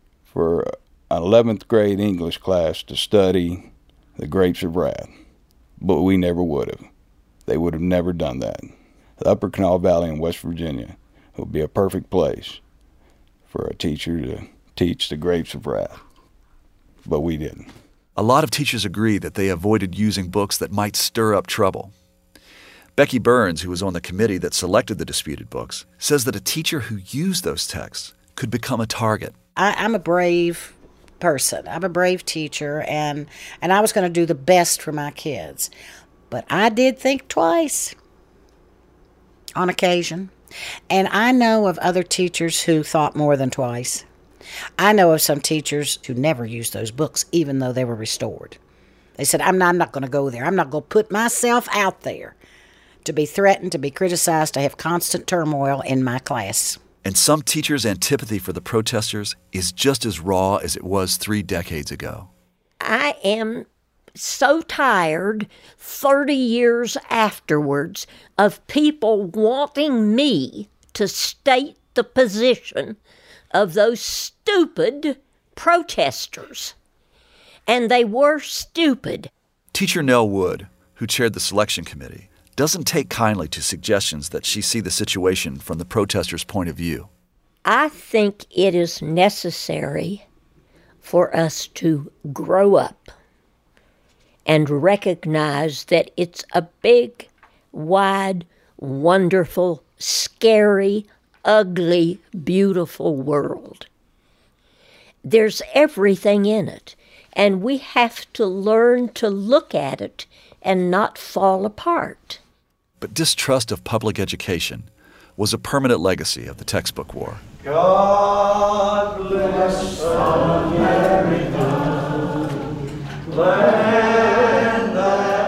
for an 11th grade English class to study The Grapes of Wrath, but we never would have. They would have never done that. The Upper Kanawha Valley in West Virginia would be a perfect place for a teacher to teach The Grapes of Wrath, but we didn't. A lot of teachers agree that they avoided using books that might stir up trouble. Becky Burns, who was on the committee that selected the disputed books, says that a teacher who used those texts could become a target. I, I'm a brave person. I'm a brave teacher, and and I was going to do the best for my kids, but I did think twice on occasion, and I know of other teachers who thought more than twice. I know of some teachers who never used those books, even though they were restored. They said, I'm not, I'm not going to go there. I'm not going to put myself out there to be threatened, to be criticized, to have constant turmoil in my class. And some teachers' antipathy for the protesters is just as raw as it was three decades ago. I am so tired 30 years afterwards of people wanting me to state the position of those stupid protesters. And they were stupid. Teacher Nell Wood, who chaired the selection committee, doesn't take kindly to suggestions that she see the situation from the protesters' point of view. I think it is necessary for us to grow up and recognize that it's a big, wide, wonderful, scary, ugly, beautiful world. There's everything in it, and we have to learn to look at it and not fall apart. But distrust of public education was a permanent legacy of the textbook war. God bless America,